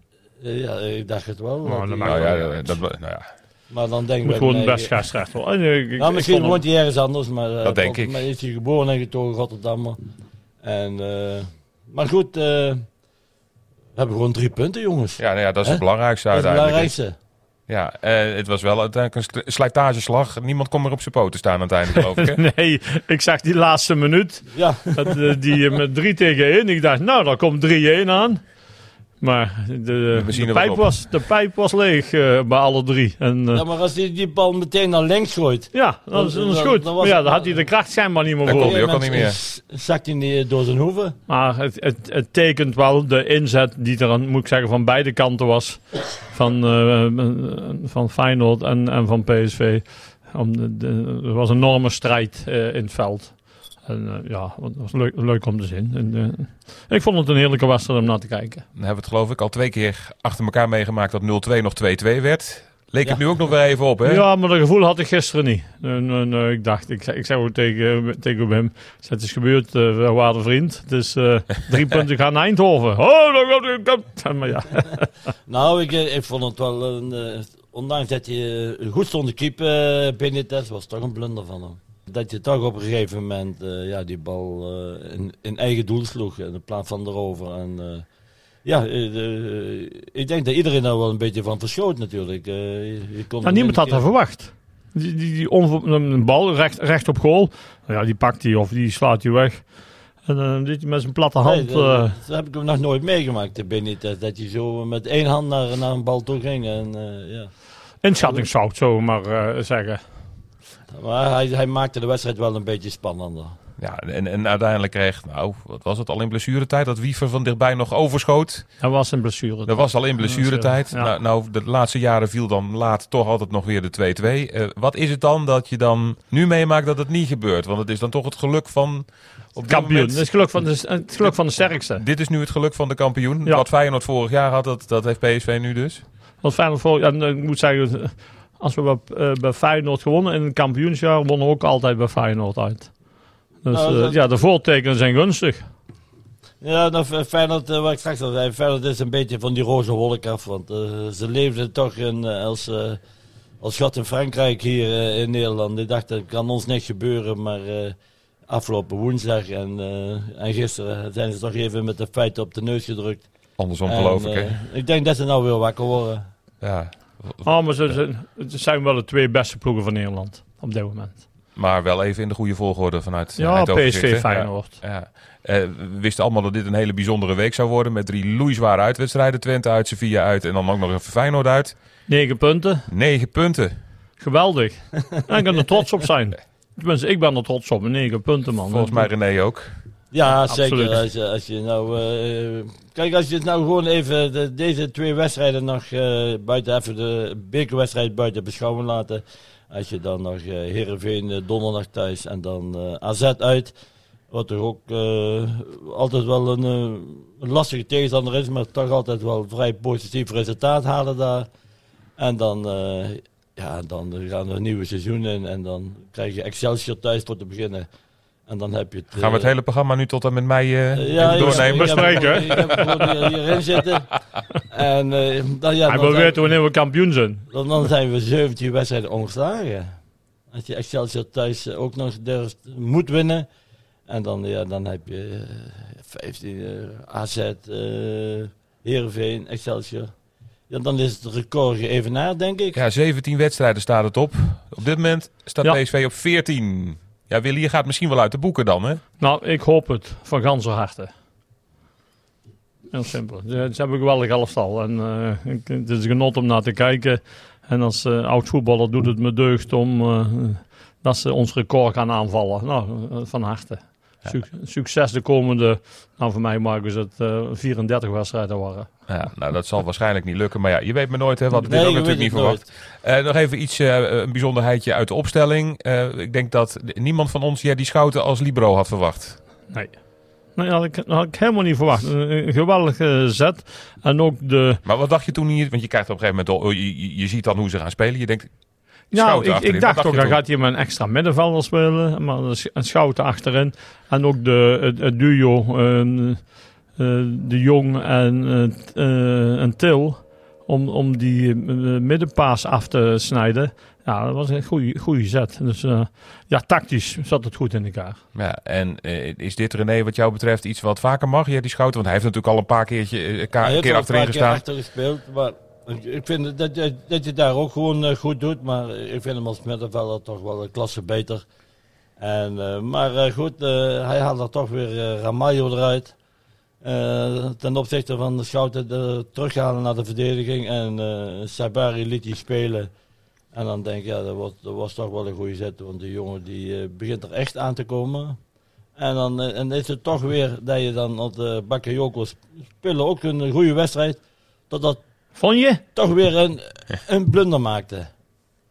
eh, ja, ik dacht het wel. Nou, want dat die- maakt Nou ja, wel dat, uit. dat- nou ja. maar dan denk Je ik... moet bij gewoon mij, best eh, scheidsrechter worden. Eh, nee, ik- Nou, ik misschien vond hem- woont hij ergens anders, maar eh, Dat denk volgens ik. mij is hij geboren en getogen Rotterdammer. En, eh, maar goed, eh, we hebben gewoon drie punten, jongens. ja, nou ja, dat is het Hè? belangrijkste dat is het uiteindelijk. belangrijkste. Ja, eh, het was wel uiteindelijk een sl- slijtageslag. Niemand kon meer op zijn poten staan aan het einde, geloof ik. Hè? Nee, ik zag die laatste minuut. Ja, Dat, eh, die eh, met 3 tegen 1. Ik dacht, nou, daar komt 3-1 aan. Maar de, de, benzine was pijp, op. was, de pijp was leeg eh, bij alle drie. En, eh, ja maar als hij die bal meteen naar links gooit. ja, dat is, dat is goed. Nou, Dan was Maar ja, het- daar had hij de kracht schijnbaar niet meer Daar voor. kon hij ook al niet meer. s- Zakt hij niet door zijn hoeven. Maar het, het, het tekent wel de inzet die er aan, moet ik zeggen, van beide kanten was. Van, eh, eh, van Feyenoord en, en van PSV. Om de, de- er was een enorme strijd eh, in het veld. En eh, ja, het was leuk, leuk om te zien. En, eh, ik vond het een heerlijke wedstrijd om naar te kijken. Dan hebben we het geloof ik al twee keer achter elkaar meegemaakt dat 0-2 nog 2-2 werd. Leek Ja. het nu ook nog weer even op, hè? Ja, maar dat gevoel had ik gisteren niet. Nee, nee, nee, ik dacht, ik, zei- ik zei ook tegen, eh, tegen hem, ik zei, het is gebeurd, eh waarde vriend. Het is eh, drie punten gaan naar Eindhoven. Oh, dat gaat, dat gaat. Maar ja, Nou, ik, eh, ik vond het wel een. eh, ondanks dat je eh, goed stond te keeper binnen test, was het toch een blunder van hem. Dat je toch op een gegeven moment eh, ja, die bal eh, in, in eigen doel sloeg in plaats van erover. En, eh, ja, eh, de- eh, ik denk dat iedereen daar wel een beetje van verschoot natuurlijk. Eh, je- je kon Nou, niemand had dat er verwacht. Die, die, die onver- een bal recht, recht op goal. Nou Ja, die pakt hij of die slaat hij weg. En eh, dan dit met zijn platte hand. Nee, dat, eh, dat heb ik nog nooit meegemaakt, de Benitez. Dat je zo met één hand naar, naar een bal toe ging. En, eh, ja. inschatting zou ik het zo maar eh, zeggen. Maar hij, hij maakte de wedstrijd wel een beetje spannender. Ja, en, en uiteindelijk kreeg, nou, wat was het al in blessuretijd? Dat Wiever van dichtbij nog overschoot. Dat was een blessure. Dat was al in blessuretijd. Ja. Nou, nou, de laatste jaren viel dan laat toch altijd nog weer de 2-2. Eh, wat is het dan dat je dan nu meemaakt dat het niet gebeurt? Want het is dan toch het geluk van... Op dit Kampioen. Dus- moment- Dat is geluk van de, het geluk van de sterkste. dit is nu het geluk van de kampioen. Ja. Wat Feyenoord vorig jaar had, dat, dat heeft PSV nu dus. Want Feyenoord voor, ja, ik moet zeggen, als we bij, eh, bij Feyenoord gewonnen in het kampioensjaar, wonnen we ook altijd bij Feyenoord uit. Dus Nou, eh, dat- ja, de voortekenen zijn gunstig. Ja, nou, Fe- Feyenoord, eh, wat ik straks al zei, Feyenoord is een beetje van die roze wolk af. Want eh, ze leefden toch in, eh, als, eh als gat in Frankrijk hier eh, in Nederland. Die dachten, er kan ons niks gebeuren. Maar eh, afgelopen woensdag en, eh, en gisteren zijn ze toch even met de feiten op de neus gedrukt. Andersom En, geloof ik, hè? eh, ik denk dat ze nou weer wakker worden. Ja. Oh, maar ze, ze, ze zijn wel de twee beste ploegen van Nederland op dit moment. Maar wel even in de goede volgorde vanuit eh, Ja, Eindhoven PSV zit, hè? Feyenoord. Ja. Ja. Eh, we wisten allemaal dat dit een hele bijzondere week zou worden. Met drie loeizware uitwedstrijden. Twente uit, Sevilla uit en dan ook nog even Feyenoord uit. Negen punten, Negen punten. geweldig. en ik kan er trots op zijn. Tenminste, ik ben er trots op. Negen punten, man. Volgens mij René ook. Ja, absoluut. zeker. Als je, als je nou, eh, kijk, als je het nou gewoon even de- deze twee wedstrijden nog eh, buiten, even de bekerwedstrijd buiten beschouwen laten. Als je dan nog eh Heerenveen eh, donderdag thuis en dan eh, AZ uit. Wat toch ook eh, altijd wel een, eh, een lastige tegenstander is, maar toch altijd wel vrij positief resultaat halen daar. En dan, eh, ja, dan gaan we een nieuwe seizoen in en dan krijg je Excelsior thuis voor te beginnen. En dan heb je het... Gaan we het eh, hele programma nu tot en met mij eh, eh, even doornemen? ja. Bespreken, Ik heb gewoon hier- hierin zitten. En eh, dan, ja, Hij dan, zijn, beweert wanneer we kampioen zijn. dan, dan zijn we 17 wedstrijden ongeslagen. Als je Excelsior thuis eh, ook nog durft, moet winnen. En dan, ja, dan heb je eh, 15 eh, AZ, eh Heerenveen, Excelsior. Ja, dan is het record geëvenaard, denk ik. Ja, 17 wedstrijden staat het op. Op dit moment staat Ja. PSV op 14. Ja, Willy, je gaat misschien wel uit de boeken dan, hè? Nou, ik hoop het. Van ganse harte. Heel simpel. Ze, ze hebben een geweldig elftal. En eh, ik- het is een genot om naar te kijken. En als eh, oud voetballer doet het me deugd om eh, dat ze ons record gaan aanvallen. Nou, eh, van harte. Suc- succes de komende, nou voor mij maken ze het eh, 34 wedstrijden waren. Ja, nou, dat zal waarschijnlijk niet lukken. Maar ja, je weet me nooit, hè? We hadden Nee, dit ook je natuurlijk weet niet het nooit. verwacht. Eh, nog even iets, eh, een bijzonderheidje uit de opstelling. Eh, ik denk dat niemand van ons ja, die schouten als libero had verwacht. Nee. Nee, Nou had ik, had ik helemaal niet verwacht. Een, een geweldige zet. En ook de, Maar wat dacht je toen hier? Want je krijgt op een gegeven moment al, oh, je, je- je ziet dan hoe ze gaan spelen. Je denkt, Nou, Schouten ik, achterin. ik dacht Wat dacht ook, je dan gaat toen? hij met een extra middenvelder spelen. Maar een sch- een schouten achterin. En ook de, het, het duo, ehm, eh, de Jong en, eh, t- eh, en Til. Om, om die eh, middenpaas af te snijden. Ja, dat was een goede, goede zet. Dus eh, ja, tactisch zat het goed in elkaar. ja, en eh, is dit René wat jou betreft iets wat vaker mag? Ja, die schouten, want hij heeft natuurlijk al een paar keertje, eh, ka- Hij heeft keer wel achterin een paar gestaan. keer achter gespeeld, maar Ik- Ik vind dat, dat, dat je daar ook gewoon eh, goed doet, maar ik vind hem als middenvelder toch wel een klasse beter. En, eh, maar eh, goed, eh, hij haalt er toch weer eh, Ramalho eruit. Eh, ten opzichte van de Schouten de, terughalen naar de verdediging en eh Sabari liet die spelen. En dan denk ik, ja, dat was, dat was toch wel een goede zet, want die jongen die eh, begint er echt aan te komen. En dan eh, en is het toch weer dat je dan op de Bakayoko sp- spelen ook een goede wedstrijd, totdat Vond je? toch weer een, een blunder maakte.